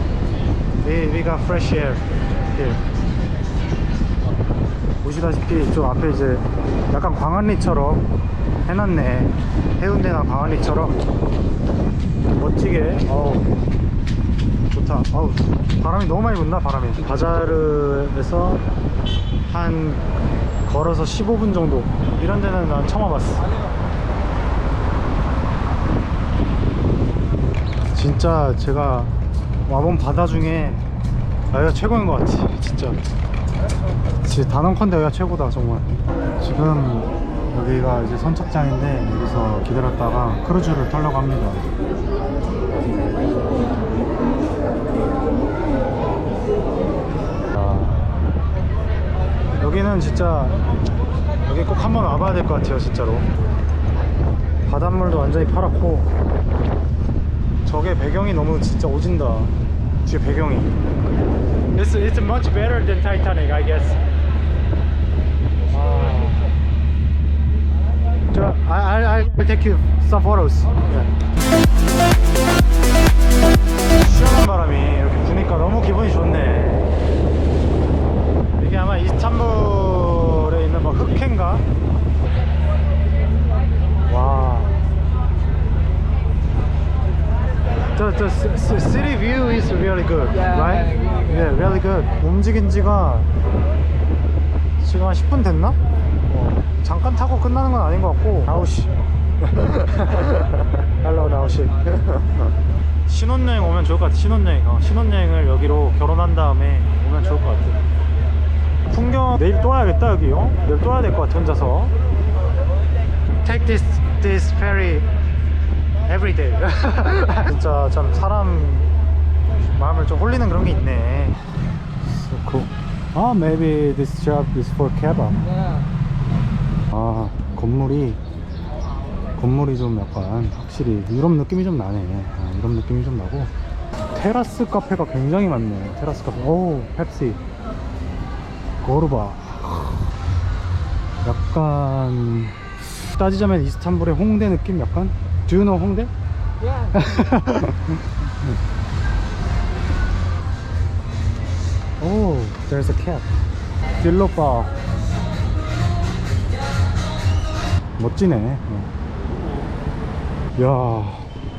we, we got fresh air here 보시다시피 저 앞에 이제 약간 광안리처럼 해놨네. 해운대나 광안리처럼. 멋지게. 어우. 좋다. 어우. 바람이 너무 많이 분다 바람이. 바자르에서 한 걸어서 15분 정도. 이런 데는 난 처음 와봤어. 진짜 제가 와본 바다 중에 여기가 최고인 것 같아 진짜 진짜 단언컨대 여기가 최고다 정말. 지금 여기가 이제 선착장인데 여기서 기다렸다가 크루즈를 타려고 합니다. 아, 여기는 진짜 여기 꼭 한번 와봐야 될 것 같아요 진짜로. 바닷물도 완전히 파랗고 저게 배경이 너무 진짜 오진다. 뒤에 배경이. It's, it's much better than Titanic I guess 아. 저, I, I'll take you some photos. 시원한 바람이 이렇게 부니까 너무 기분이 좋네 이게 아마 이스탄불에 있는 뭐 흑해인가? 와 The, the city view is really good, right? Yeah, really good. 움직인 지가 지금 한 10분 됐나? 어, 잠깐 타고 끝나는 건 아닌 것 같고. 나우시. 헬로 나우시. 신혼여행 오면 좋을 것 같아. 신혼여행. 어, 신혼여행을 여기로 결혼한 다음에 오면 좋을 것 같아. 풍경 내일 또 와야겠다 여기. 어? 내일 또 와야 될 것 같아 혼자서. Take this this ferry every day. 진짜 참 사람 마음을 좀 홀리는 그런 게 있네. So cool. Ah, maybe this job is for kebab. Yeah. 아 건물이 건물이 좀 약간 확실히 유럽 느낌이 좀 나네. 아, 유럽 느낌이 좀 나고. 테라스 카페가 굉장히 많네 테라스 카페. 오 펩시. 고르바. 약간 따지자면 이스탄불의 홍대 느낌 약간? Do you know 홍대? Yeah. Oh, there's a cat. 딜 멋지네. 어. 야.